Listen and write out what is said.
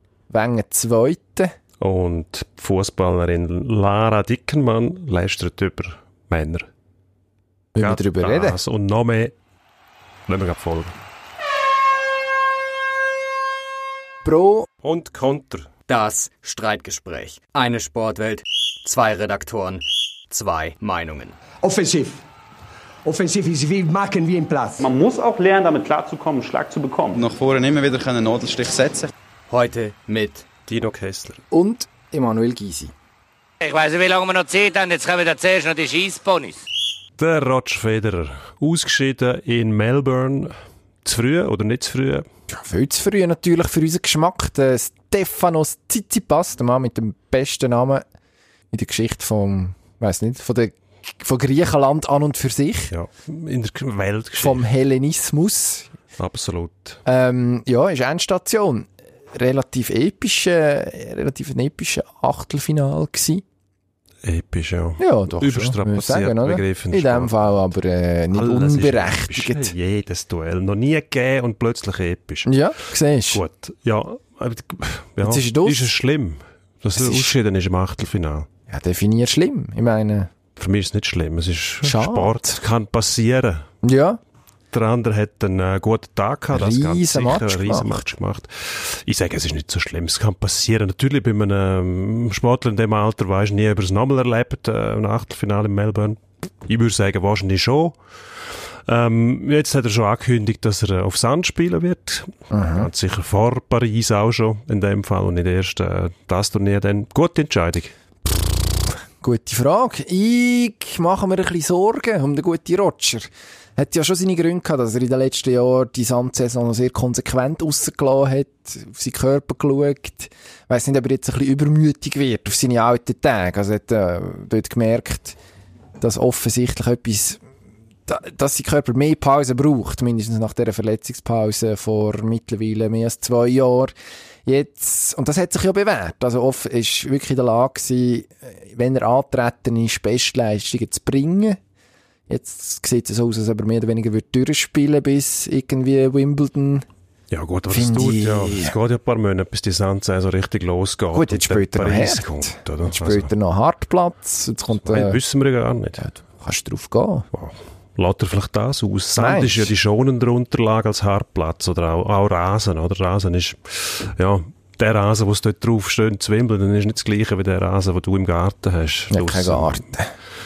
Wengen Zweiten. Und die Fußballerin Lara Dickenmann leistet über Männer. Wollen wir darüber reden? Das und noch mehr. Lassen wir gerade folgen. Pro Und Konter. Das Streitgespräch. Eine Sportwelt, zwei Redaktoren, zwei Meinungen. Offensiv. Offensiv ist wie machen wie im Platz. Man muss auch lernen, damit klarzukommen, einen Schlag zu bekommen. nach vorne immer wieder einen Nadelstich setzen Heute mit Dino Kessler. und Emanuel Gysi. Ich weiß nicht, wie lange wir noch Zeit haben. Jetzt kommen da zuerst noch die Scheissponys. Der Roger Federer. Ausgeschieden in Melbourne. Zu früh oder nicht zu früh? Ja, viel zu früh natürlich für unseren Geschmack. Der Stefanos Tsitsipas, der Mann mit dem besten Namen in der Geschichte vom, weiß nicht, von, der, von Griechenland an und für sich. Ja, in der Weltgeschichte. Vom Hellenismus. Absolut. Ähm, ja, ist Endstation. Relativ epische, relativ ein epischer Achtelfinal gsi. Episch, ja. Ja, doch. Überstrapaziert schon, muss man sagen, oder? Begriff in In dem Sport. Fall aber äh, nicht Alles ist episch. unberechtigt. Jedes Duell. Noch nie gegeben und plötzlich episch. Ja, siehst du. Gut. Ja, aber, ja. Jetzt ist er aus. es schlimm, dass Es er ist- ausgeschieden ist im Achtelfinale. Ja, definier schlimm. Ich meine, Für mich ist es nicht schlimm. Es ist Schade. Sport. Kann passieren. ja. Der andere hat einen äh, guten Tag gehabt, das ganz Riesen sicher, Match einen riesen gemacht. Match gemacht. Ich sage, es ist nicht so schlimm, es kann passieren. Natürlich, bei einem ähm, Sportler in dem Alter weisst du nie, ob er es nochmal erlebt, äh, ein Achtelfinale in Melbourne. Ich würde sagen, wahrscheinlich schon. Ähm, jetzt hat er schon angekündigt, dass er äh, auf Sand spielen wird. Ganz sicher vor Paris auch schon, in dem Fall, und nicht erst äh, das Turnier dann. Gute Entscheidung. Gute Frage. Ich mache mir ein bisschen Sorgen um den guten Roger. Hat ja schon seine Gründe gehabt, dass er in den letzten Jahren die Sandsaison noch sehr konsequent rausgelassen hat, auf seinen Körper geschaut. Ich weiss nicht, ob er jetzt ein bisschen übermütig wird auf seine alten Tage. Also er hat äh, dort gemerkt, dass offensichtlich etwas, da, dass sein Körper mehr Pause braucht, mindestens nach dieser Verletzungspause vor mittlerweile mehr als zwei Jahren. Jetzt, und das hat sich ja bewährt. Also oft ist wirklich in der Lage gewesen, wenn er antreten ist, Bestleistungen zu bringen. Jetzt sieht es so aus, als ob er mehr oder weniger würde durchspielen bis irgendwie Wimbledon. Ja gut, aber es Finde tut ich- ja. Es geht ja ein paar Monate, bis die Sandsaison richtig losgeht. Gut, jetzt und dann spielt er noch Paris hart. kommt, oder? Also, Jetzt spielt er noch Hartplatz. Jetzt kommt Nein, äh, wissen wir ja gar nicht. kannst du drauf gehen. Wow. Lässt er vielleicht das aus? Sand Meinst ist ja du? die schonendere Unterlage als Hartplatz oder auch, auch Rasen, oder? Rasen ist, ja, der Rasen, wo dort drauf schön zu Wimbledon ist nicht das gleiche wie der Rasen, den du im Garten hast. Ja, kein draussen Garten.